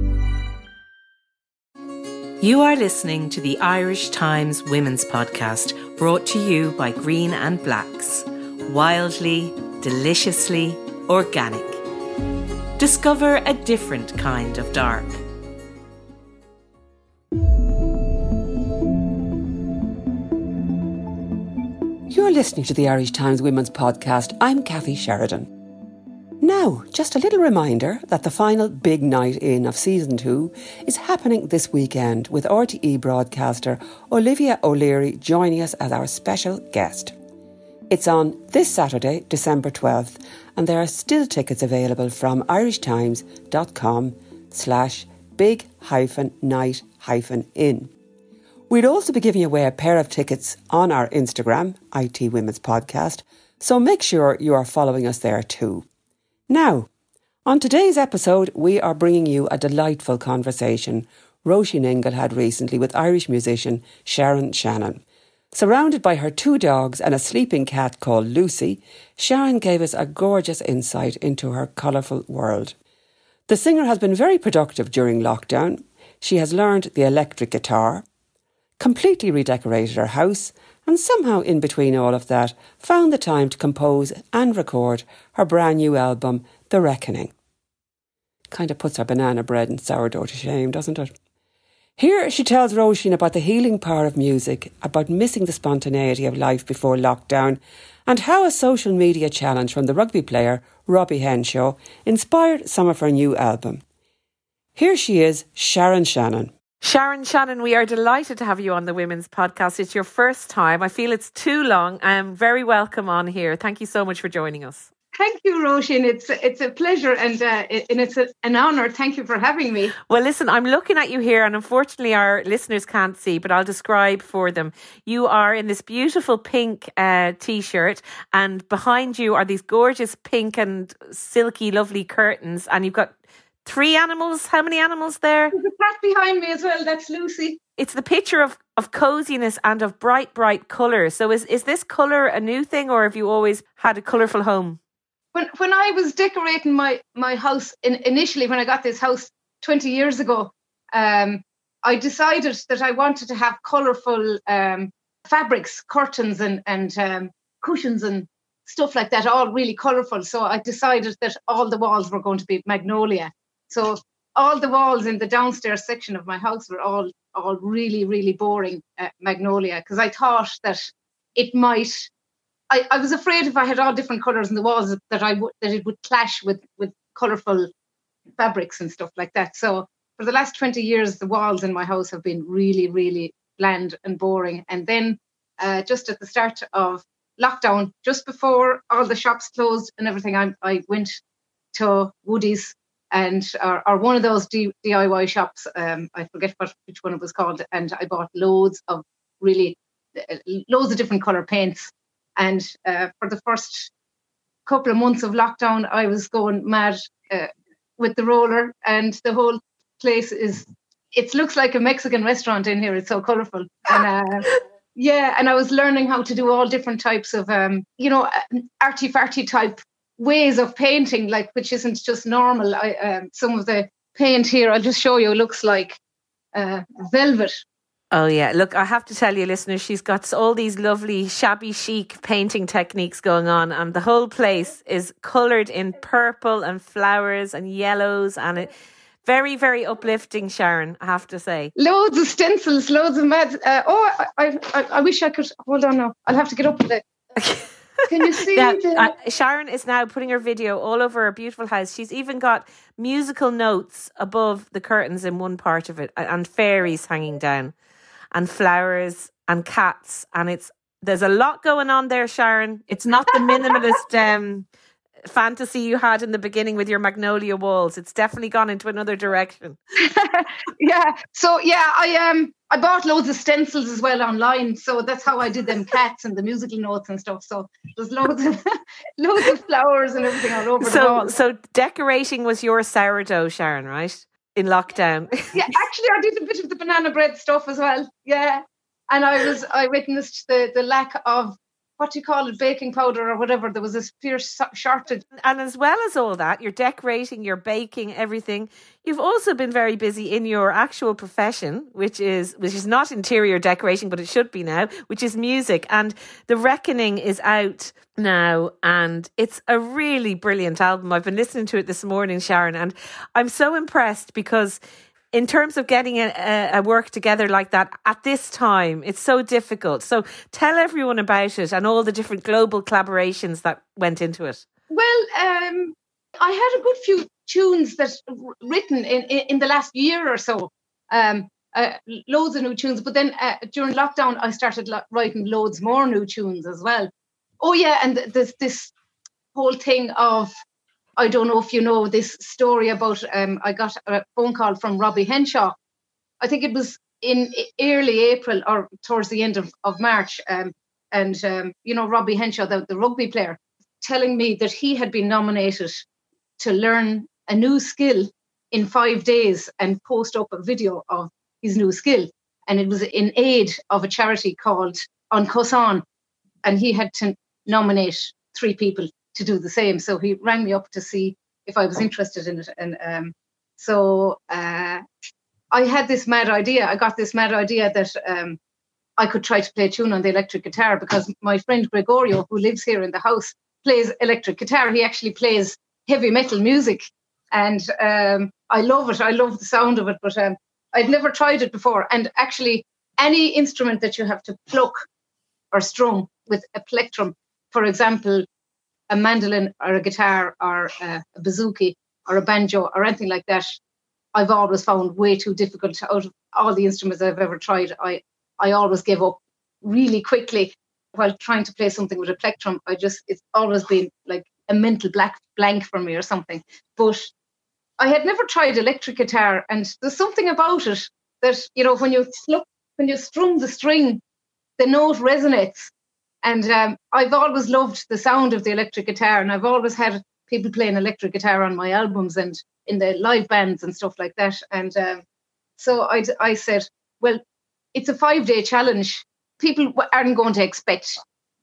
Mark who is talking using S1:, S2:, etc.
S1: You are listening to the Irish Times Women's Podcast, brought to you by Green and Blacks. Wildly, deliciously organic. Discover a different kind of dark.
S2: You're listening to the Irish Times Women's Podcast. I'm Kathy Sheridan. Now, just a little reminder that the final big night in of season two is happening this weekend with RTE broadcaster Olivia O'Leary joining us as our special guest. It's on this Saturday, December 12th, and there are still tickets available from irishtimes.com slash big hyphen night hyphen in. We'd also be giving away a pair of tickets on our Instagram, IT Women's Podcast, so make sure you are following us there too. Now, on today's episode, we are bringing you a delightful conversation Roisin Ingle had recently with Irish musician Sharon Shannon. Surrounded by her two dogs and a sleeping cat called Lucy, Sharon gave us a gorgeous insight into her colourful world. The singer has been very productive during lockdown. She has learned the electric guitar, completely redecorated her house, and somehow in between all of that, found the time to compose and record her brand new album, The Reckoning. Kind of puts her banana bread and sourdough to shame, doesn't it? Here she tells Roisin about the healing power of music, about missing the spontaneity of life before lockdown, and how a social media challenge from the rugby player Robbie Henshaw inspired some of her new album. Here she is, Sharon Shannon.
S1: Sharon Shannon, we are delighted to have you on the Women's Podcast. It's your first time. I feel it's too long. I'm very welcome on here. Thank you so much for joining us.
S3: Thank you, Roisin. It's it's a pleasure and uh, and it's a, an honour. Thank you for having me.
S1: Well, listen, I'm looking at you here, and unfortunately, our listeners can't see, but I'll describe for them. You are in this beautiful pink uh, t-shirt, and behind you are these gorgeous pink and silky, lovely curtains, and you've got three animals. How many animals there?
S3: There's a cat behind me as well. That's Lucy.
S1: It's the picture of, of coziness and of bright, bright colour. So is, is this colour a new thing or have you always had a colourful home?
S3: When when I was decorating my, my house in, initially, when I got this house 20 years ago, um, I decided that I wanted to have colourful um, fabrics, curtains and, and um, cushions and stuff like that, all really colourful. So I decided that all the walls were going to be magnolia. So all the walls in the downstairs section of my house were all all really really boring uh, magnolia because I thought that it might. I, I was afraid if I had all different colours in the walls that I would that it would clash with with colourful fabrics and stuff like that. So for the last 20 years, the walls in my house have been really, really bland and boring. And then uh, just at the start of lockdown, just before all the shops closed and everything, I, I went to Woody's and or, or one of those D, DIY shops. Um, I forget what which one it was called, and I bought loads of really uh, loads of different color paints. And uh, for the first couple of months of lockdown, I was going mad uh, with the roller, and the whole place is. It looks like a Mexican restaurant in here. It's so colorful, and uh, yeah, and I was learning how to do all different types of, um, you know, arty farty type ways of painting, like which isn't just normal. I, um, some of the paint here, I'll just show you, looks like uh, velvet.
S1: Oh yeah, look, I have to tell you, listeners, she's got all these lovely shabby chic painting techniques going on, and the whole place is coloured in purple and flowers and yellows, and it very, very uplifting, Sharon. I have to say,
S3: loads of stencils, loads of mad. Uh, oh, I, I, I wish I could. Hold on now, I'll have to get up with it. Can you see
S1: yeah,
S3: the...
S1: uh, Sharon is now putting her video all over her beautiful house. She's even got musical notes above the curtains in one part of it, and fairies hanging down, and flowers and cats, and it's there's a lot going on there, Sharon. It's not the minimalist um, fantasy you had in the beginning with your magnolia walls. It's definitely gone into another direction.
S3: yeah. So yeah, I um I bought loads of stencils as well online. So that's how I did them cats and the musical notes and stuff. So there's loads of loads of flowers and everything all over
S1: so,
S3: the wall.
S1: So decorating was your sourdough, Sharon, right? In lockdown.
S3: yeah, actually I did a bit of the banana bread stuff as well. Yeah. And I was I witnessed the the lack of what do you call it, baking powder or whatever. There was a fierce shortage.
S1: And as well as all that, you're decorating, you're baking, everything. You've also been very busy in your actual profession, which is which is not interior decorating, but it should be now, which is music. And The Reckoning is out now, and it's a really brilliant album. I've been listening to it this morning, Sharon, and I'm so impressed because in terms of getting a, a, work together like that at this time, it's so difficult. So tell everyone about it and all the different global collaborations that went into it.
S3: Well, um, I had a good few tunes that written in, in, in the last year or so. Um, uh, loads of new tunes, but then uh, during lockdown, I started lo- writing loads more new tunes as well. Oh yeah, and this this whole thing of I don't know if you know this story about. Um, I got a phone call from Robbie Henshaw. I think it was in early April or towards the end of, of March. Um, and um, you know Robbie Henshaw, the, the rugby player, telling me that he had been nominated to learn a new skill in five days and post up a video of his new skill. And it was in aid of a charity called An Cosán. And he had to nominate three people to do the same. So he rang me up to see if I was interested in it. And um, so uh, I had this mad idea. I got this mad idea that um, I could try to play a tune on the electric guitar because my friend Gregorio, who lives here in the house, plays electric guitar. He actually plays heavy metal music. And um, I love it. I love the sound of it, but um, I'd never tried it before. And actually, any instrument that you have to pluck or strum with a plectrum, for example, a mandolin or a guitar or a, a bouzouki or a banjo or anything like that, I've always found way too difficult. Out of all the instruments I've ever tried, I I always give up really quickly while trying to play something with a plectrum. I just it's always been like a mental black blank for me or something. But I had never tried electric guitar, and there's something about it that you know when you look when you strum the string, the note resonates and um, I've always loved the sound of the electric guitar, and I've always had people playing electric guitar on my albums and in the live bands and stuff like that. And um, so I, I said, well, it's a five day challenge. People aren't going to expect